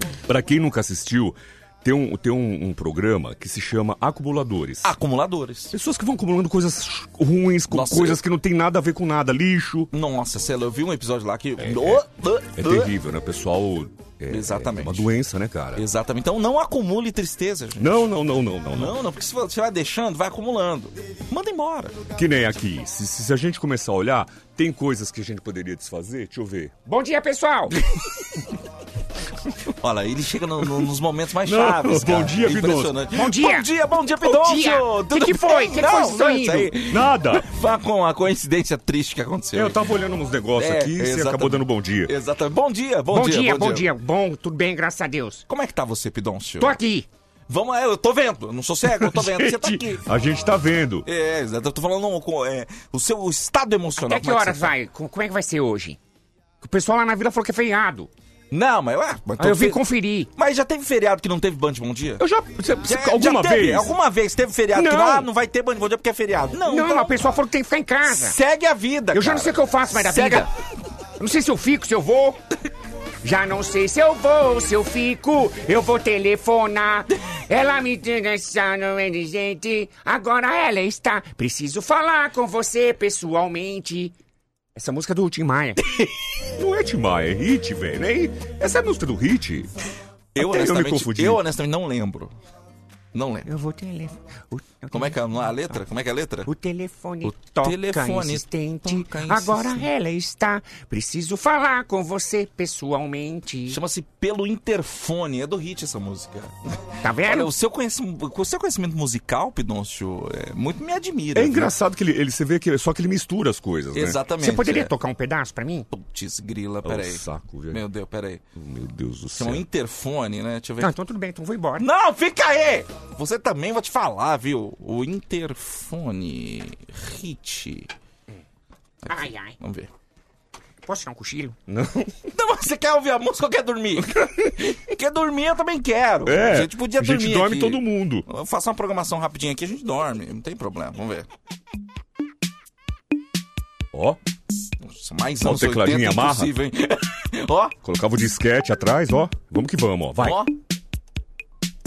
Pra quem nunca assistiu, tem, um, tem um, um programa que se chama Acumuladores. Ah. Acumuladores. Pessoas que vão acumulando coisas ruins, com Nossa, coisas eu- que não tem nada a ver com nada, lixo. Nossa, Celo, eu vi um episódio lá que... É terrível, né? O pessoal. É, Exatamente. É uma doença, né, cara? Exatamente. Então não acumule tristeza, gente. Não, não, não, não, não, não. Não, não, porque se você vai deixando, vai acumulando. Manda embora. Que nem aqui. Se, se- se a gente começar a olhar, tem coisas que a gente poderia desfazer? Deixa eu ver. Bom dia, pessoal! Olha, ele chega no- no- nos momentos mais Não, chaves. cara. bom dia, É impressionante. Pidoncio. Bom dia, bom dia, bom dia, Pidoncio. dia. Tudo Que que foi? bem? Que que não, foi isso não, aí? isso aí. Nada! Vá com a coincidência triste que aconteceu. Eu tava olhando uns negócios É, aqui e você exatamente. acabou dando bom dia. Exatamente. Bom dia, bom, Bom, dia, bom dia. Bom, tudo bem, graças a Deus. Como é que tá você, Pidoncio? Tô aqui. Vamos, é, eu tô vendo. Eu não sou cego, eu tô vendo. Você tá aqui. A gente tá vendo. É, exato. Eu tô falando não, com, é, o seu estado emocional. Até que como é horas você tá? vai? Co- Como é que vai ser hoje? O pessoal lá na vila falou que é feriado. Não, mas ué, mas, Aí eu todo vim fe- conferir. mas já teve feriado que não teve Band de Bom Dia? Eu já. cê- cê- Já- já alguma teve, vez? Alguma vez teve feriado que Não. não, ah, não vai ter Band de Bom Dia porque é feriado. Não, Não, então, a pessoa falou que tem que ficar em casa. segue a vida. Eu já não cara. sei o que eu faço mais da Segue vida. Eu Não sei se eu fico, se eu vou. Já não sei se eu vou, se eu fico. Eu vou telefonar. Ela me deixando gente. Agora ela está. Preciso falar com você pessoalmente. Essa música é do Tim Maia. Não é Timaya, é Hit, velho. É, Hit. essa é a música do Hit. Eu Até é eu me honestamente, confundi. eu, honestamente não lembro. Não lembro. Eu vou telefonar. Como é que é a letra? Como é que é a letra? O telefone O toca telefone insistente. toca Agora insistente. ela está. Preciso falar com você pessoalmente. Chama-se Pelo Interfone. É do hit essa música. Tá É? Olha, vendo? o seu, conheci- o seu conhecimento musical, Pidoncio, é, muito me admira. É viu? engraçado que ele, ele- você vê que ele, só que ele mistura as coisas, né? Exatamente. Você poderia é. tocar um pedaço pra mim? Putz, grila, É um peraí. saco, velho. Meu Deus, peraí. Assim, Meu Deus do Tem céu. um interfone, né? Deixa eu ver. Não, então tudo bem, então vou embora. Não, fica aí! Você também vou te falar, viu? O interfone hit. Ai, ai. Vamos ver. Posso tirar um cochilo? Não. Não, mas você quer ouvir a música ou quer dormir? quer dormir, eu também quero. É, a gente podia a gente dormir. dorme aqui. todo mundo. Eu faço uma programação rapidinha aqui, a gente dorme. Não tem problema, vamos ver. Ó, Nossa, mais Ó, o anos 80 tecladinho é Yamaha. impossível, hein? Ó, colocava o disquete atrás, ó. Vamos que vamos, ó. Vai. ó.